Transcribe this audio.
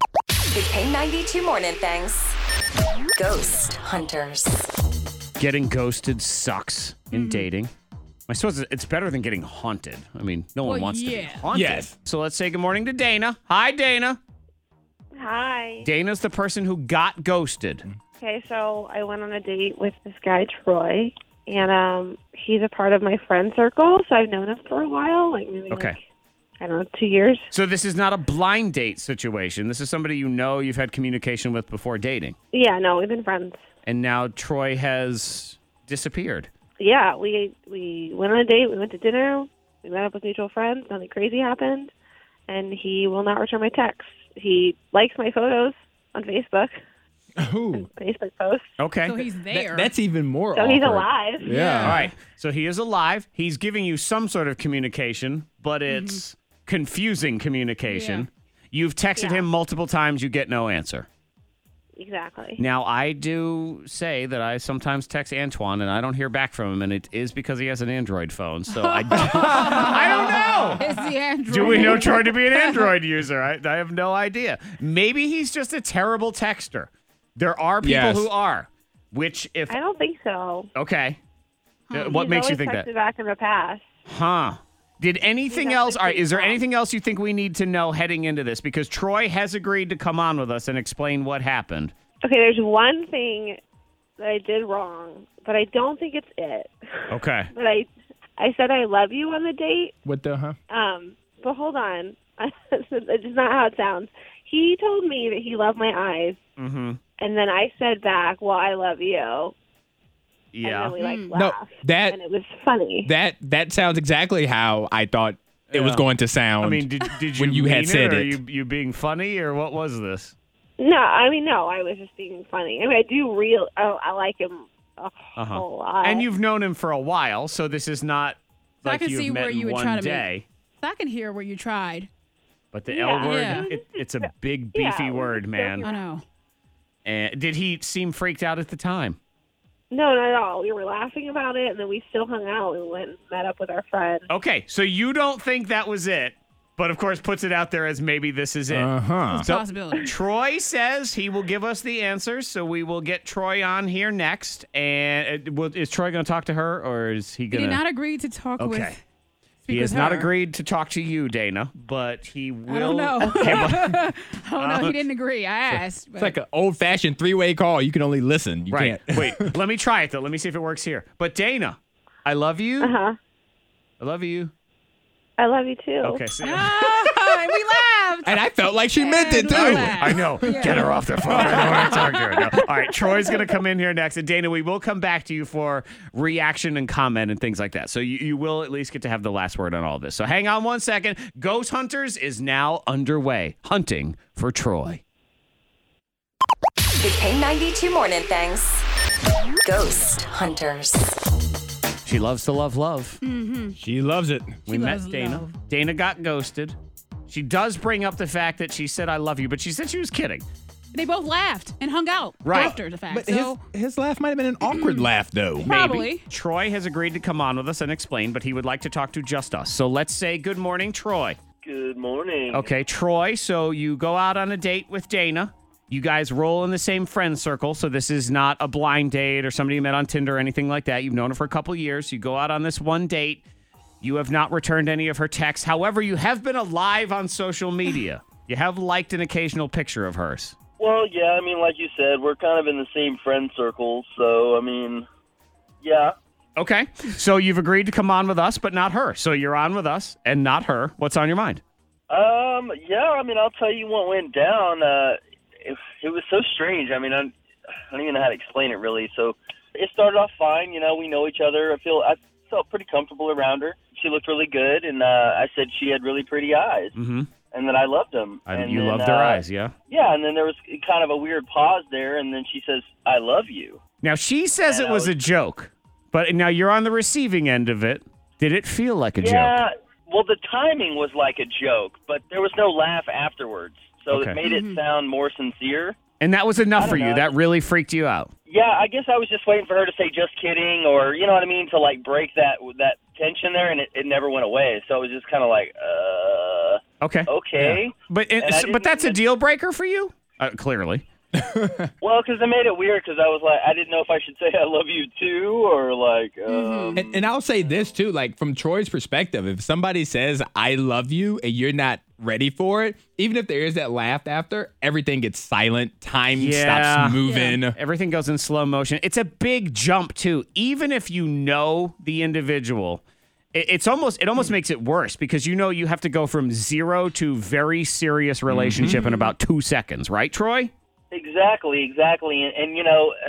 The K92 Morning Thangs. Ghost Hunters. Getting ghosted sucks in Mm-hmm. dating. I suppose it's better than getting haunted. I mean, no one Well, wants to be yeah. haunted. Yes. So let's say good morning to Dana. Hi, Dana. Hi. Dana's the person who got ghosted. Mm-hmm. Okay, so I went on a date with this guy Troy, and um, he's a part of my friend circle, so I've known him for a while, like maybe like, Okay. I don't know, two years. So this is not a blind date situation. This is somebody you know you've had communication with before dating. Yeah, no, we've been friends. And now Troy has disappeared. Yeah, we we went on a date, we went to dinner, we met up with mutual friends, nothing crazy happened, and he will not return my texts. He likes my photos on Facebook, Hmm. Who? Facebook posts. Okay. So he's there. that's even more. So he's awkward. alive. Yeah. All right. So he is alive. He's giving you some sort of communication, but it's confusing communication. You've texted Yeah. him multiple times, you get no answer. Exactly. Now, I do say that I sometimes text Antoine and I don't hear back from him, and it is because he has an Android phone. So I, I don't know. It's the Android. Do we know Troy to be an Android user? I, I have no idea. Maybe he's just a terrible texter. There are people Yes. who are, which if I don't think so. okay, Uh, He's what makes you always think that? texted back in the past. Huh. Did anything else? All right, is there anything else you think we need to know heading into this? Because Troy has agreed to come on with us and explain what happened. Okay, there's one thing that I did wrong, but I don't think it's it. Okay. But I, I said I love you on the date. What the Uh-huh. huh? Um, but hold on, it's not how it sounds. He told me that he loved my eyes, Mm-hmm. and then I said back, "Well, I love you." Yeah. And we Hmm. like No, laughed, that and it was funny. That that sounds exactly how I thought it was Yeah. going to sound. I mean, did, did you when you mean had it, said or it? You, you being funny, or what was this? No, I mean no, I was just being funny. I mean, I do real. I, I like him a Oh, whole lot. Uh-huh. And you've known him for a while, so this is not So I like can you've see met where in you would one try to make- day. So I can hear where you tried. But the Yeah. L word, Yeah. it, it's a big, beefy Yeah, word, I man. know. And did he seem freaked out at the time? No, not at all. We were laughing about it, and then we still hung out. We went and met up with our friend. Okay, so you don't think that was it, but of course puts it out there as maybe this is it. Uh-huh. It's a possibility. Troy says he will give us the answers, so we will get Troy on here next. And uh, will- is Troy going to talk to her, or is he He going did not to? agree to talk with. Okay. He speak has with not her. agreed to talk to you, Dana, but he will. Uh, I don't know. Okay, well, I don't know. He didn't agree. I asked. It's like an old fashioned three way call. You can only listen. You right. can't. Wait, let me try it though. Let me see if it works here. But Dana, I love you. Uh huh. I love you. I love you too. Okay. See ya. and we laughed. And I felt like she meant it too. I know. Get her off the phone. I don't want to talk to her. No. All right, Troy's going to come in here next. And Dana, we will come back to you for reaction and comment and things like that. So you, you will at least get to have the last word on all this. So hang on one second. Ghost Hunters is now underway, hunting for Troy. The K92 Morning Things. Ghost Hunters. She loves to love love. Mm-hmm. She loves it. We met Dana. Dana got ghosted. She does bring up the fact that she said, I love you, but she said she was kidding. They both laughed and hung out Right. after the fact. But so his, his laugh might have been an awkward laugh, though. Probably. Troy has agreed to come on with us and explain, but he would like to talk to just us. So let's say good morning, Troy. Good morning. Okay, Troy, so you go out on a date with Dana. You guys roll in the same friend circle, so this is not a blind date or somebody you met on Tinder or anything like that. You've known her for a couple years. You go out on this one date. You have not returned any of her texts. However, you have been alive on social media. You have liked an occasional picture of hers. Well, yeah, I mean, like you said, we're kind of in the same friend circle, so I mean, yeah. Okay, so you've agreed to come on with us, but not her. So you're on with us and not her. What's on your mind? Um, yeah, I mean, I'll tell you what went down. Uh, it, it was so strange. I mean, I'm, I don't even know how to explain it really. So it started off fine. You know, we know each other. I feel I felt pretty comfortable around her. She looked really good, and uh, I said she had really pretty eyes, Mm-hmm. and that I loved them. And and you then, loved her uh, eyes, yeah? Yeah, and then there was kind of a weird pause there, and then she says, "I love you." Now she says it was a joke, but now you're on the receiving end of it. Did it feel like a joke? yeah, well, the timing was like a joke, but there was no laugh afterwards, so Okay. it made it sound more sincere. And that was enough I for don't you. know. That really freaked you out. Yeah, I guess I was just waiting for her to say "just kidding" or you know what I mean to like break that that tension there, and it, it never went away. So it was just kind of like, uh, Okay. okay. Yeah. But And I it, but didn't that's a deal breaker for you? Uh, clearly. Well, because it made it weird, because I was like, I didn't know if I should say "I love you too" or like, um, And, and I'll say this too, like from Troy's perspective, if somebody says "I love you" and you're not ready for it, even if there is that laugh after, everything gets silent. Time stops moving. Yeah. Everything goes in slow motion. It's a big jump too. Even if you know the individual, it, it's almost it almost makes it worse because you know you have to go from zero to very serious relationship Mm-hmm. in about two seconds, right, Troy? Exactly, exactly. And, and you know,